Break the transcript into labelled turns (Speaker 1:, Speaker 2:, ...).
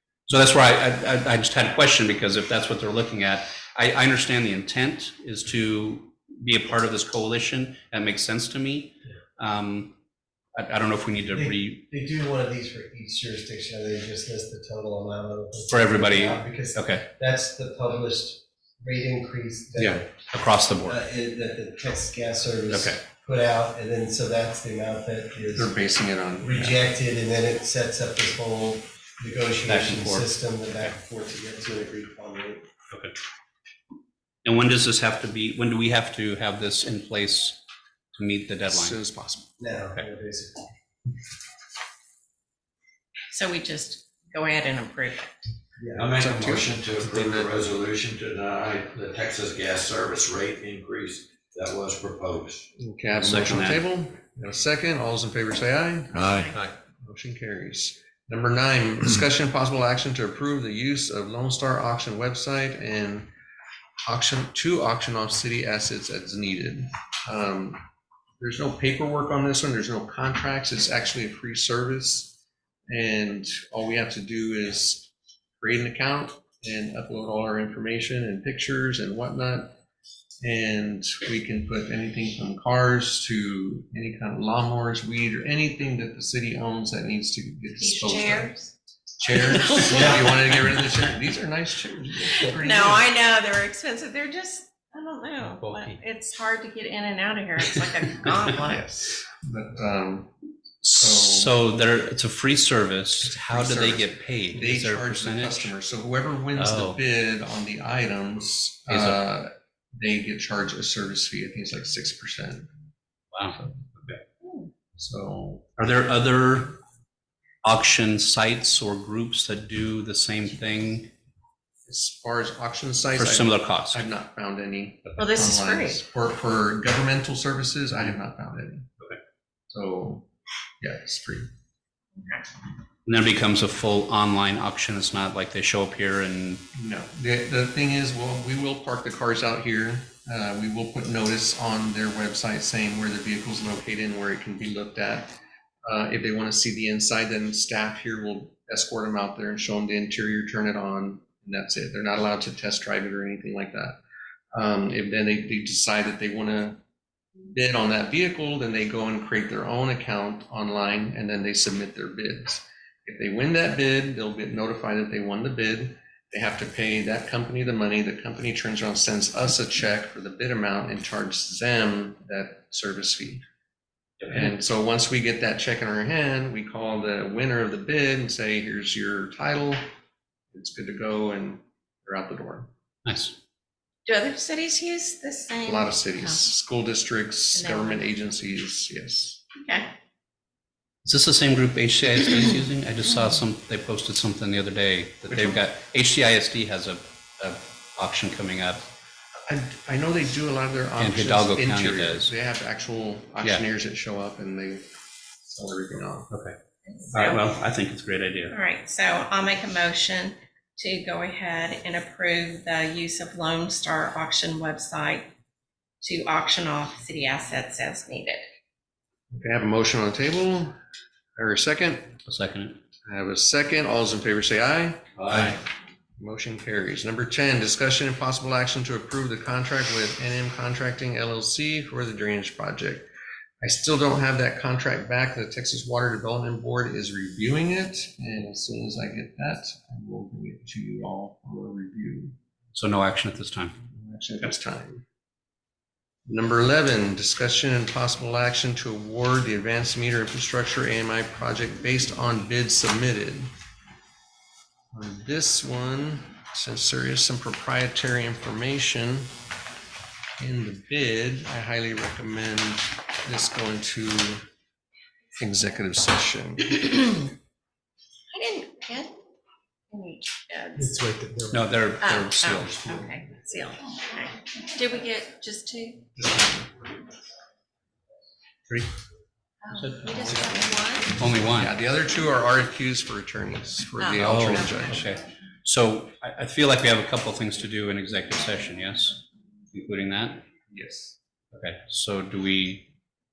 Speaker 1: So that's why I, I, I just had a question because if that's what they're looking at, I, I understand the intent is to be a part of this coalition. That makes sense to me. Um, I, I don't know if we need to re,
Speaker 2: They do one of these for each jurisdiction, and they just list the total amount of.
Speaker 1: For everybody.
Speaker 2: Yeah, Because
Speaker 1: okay,
Speaker 2: that's the published rate increase
Speaker 1: Yeah.
Speaker 2: that,
Speaker 1: across the board.
Speaker 2: uh, is- that the Texas Gas
Speaker 1: Okay.
Speaker 2: Service put out, and then, so that's the amount that
Speaker 3: They're
Speaker 2: is
Speaker 3: basing it on.
Speaker 2: rejected, and then it sets up this whole
Speaker 1: Back
Speaker 2: negotiation
Speaker 1: and forth.
Speaker 2: system, the back and forth to get to an agreed upon rate.
Speaker 1: And when does this have to be, when do we have to have this in place to meet the
Speaker 3: As
Speaker 1: deadline?
Speaker 3: soon as possible.
Speaker 2: Now,
Speaker 1: Okay.
Speaker 2: you know, basically.
Speaker 4: So we just go ahead and approve it.
Speaker 2: yeah.
Speaker 5: I make
Speaker 3: It's up to
Speaker 5: a
Speaker 3: you.
Speaker 5: motion to approve the resolution to deny the Texas gas service rate increase that was proposed.
Speaker 3: Okay, I have a motion
Speaker 1: Second
Speaker 3: on the
Speaker 1: that.
Speaker 3: table. Got a second. All those in favor say aye.
Speaker 6: Aye.
Speaker 3: Motion carries. Number nine, discussion and possible action to approve the use of Lone Star Auction website and auction, to auction off city assets as needed. Um, There's no paperwork on this one. There's no contracts. It's actually a free service. And all we have to do is create an account and upload all our information and pictures and whatnot. And we can put anything from cars to any kind of lawnmowers, weed, or anything that the city owns that needs to get disposed of. Chairs, yeah, you wanted to get rid of the chair? These are nice chairs. They're pretty
Speaker 4: No,
Speaker 3: good.
Speaker 4: I know, they're expensive, they're just, I don't know,
Speaker 1: Bulky.
Speaker 4: it's hard to get in and out of here, it's like a gauntlet.
Speaker 3: Yes, but, um,
Speaker 1: So there, it's a free service. How do they get paid?
Speaker 3: they
Speaker 1: Is there a
Speaker 3: charge the
Speaker 1: percentage?
Speaker 3: customer, so whoever wins the
Speaker 1: Oh.
Speaker 3: bid on the items,
Speaker 1: Is it-
Speaker 3: uh, they get charged a service fee, I think it's like six percent,
Speaker 1: Wow.
Speaker 3: so.
Speaker 1: Are there other auction sites or groups that do the same thing
Speaker 3: As far as auction
Speaker 1: for
Speaker 3: sites, I've,
Speaker 1: similar costs?
Speaker 3: I've not found any.
Speaker 4: Well, this is
Speaker 3: online.
Speaker 4: free.
Speaker 3: For, for governmental services, I have not found any. So, yeah, it's free.
Speaker 1: And then it becomes a full online auction. It's not like they show up here and
Speaker 3: No, the, the thing is, well, we will park the cars out here. Uh, we will put notice on their website saying where the vehicle's located and where it can be looked at. Uh, if they want to see the inside, then staff here will escort them out there and show them the interior, turn it on, and that's it. They're not allowed to test drive it or anything like that. Um, if then they, they decide that they want to bid on that vehicle, then they go and create their own account online and then they submit their bids. If they win that bid, they'll get notified that they won the bid. They have to pay that company the money. The company turns around, sends us a check for the bid amount and charges them that service fee. And so once we get that check in our hand, we call the winner of the bid and say, here's your title. It's good to go and they're out the door.
Speaker 1: nice.
Speaker 4: Do other cities use the same?
Speaker 3: A lot of cities, school districts,
Speaker 4: And they-
Speaker 3: government agencies, yes.
Speaker 4: Okay.
Speaker 1: Is this the same group HCISD is using? I just saw some, they posted something the other day that
Speaker 3: Which
Speaker 1: they've
Speaker 3: one?
Speaker 1: got, HCISD has a, a auction coming up.
Speaker 3: I, I know they do a lot of their
Speaker 1: And
Speaker 3: auctions
Speaker 1: Hidalgo County
Speaker 3: interior.
Speaker 1: does.
Speaker 3: They have actual auctioneers that show up and they sell everything off.
Speaker 1: All right, well, I think it's a great idea.
Speaker 4: All right, so I'll make a motion to go ahead and approve the use of Lone Star Auction website to auction off city assets as needed.
Speaker 3: Okay, I have a motion on the table, or a second.
Speaker 1: I'll second it.
Speaker 3: I have a second. All those in favor say aye.
Speaker 5: Aye.
Speaker 3: Motion carries. Number 10, discussion and possible action to approve the contract with NM Contracting LLC for the drainage project. I still don't have that contract back. The Texas Water Development Board is reviewing it, and as soon as I get that, I will bring it to you all for a review.
Speaker 1: So no action at this time.
Speaker 3: action at this time. Number 11, discussion and possible action to award the advanced meter infrastructure AMI project based on bids submitted. On this one, since there is some proprietary information in the bid, I highly recommend this going to executive session.
Speaker 4: I didn't get any bids.
Speaker 2: It's right there.
Speaker 1: No, they're,
Speaker 4: Oh,
Speaker 1: they're
Speaker 4: oh,
Speaker 1: sealed.
Speaker 4: Okay, sealed. Okay. Did we get just two?
Speaker 1: Three.
Speaker 4: Oh, We just got one?
Speaker 1: Only one.
Speaker 3: Yeah, the other two are RFQs for attorneys, for the
Speaker 4: Oh,
Speaker 3: alternate
Speaker 1: Oh,
Speaker 3: judge.
Speaker 1: Okay, so I, I feel like we have a couple things to do in executive session, yes? Including that?
Speaker 3: Yes.
Speaker 1: Okay, so do we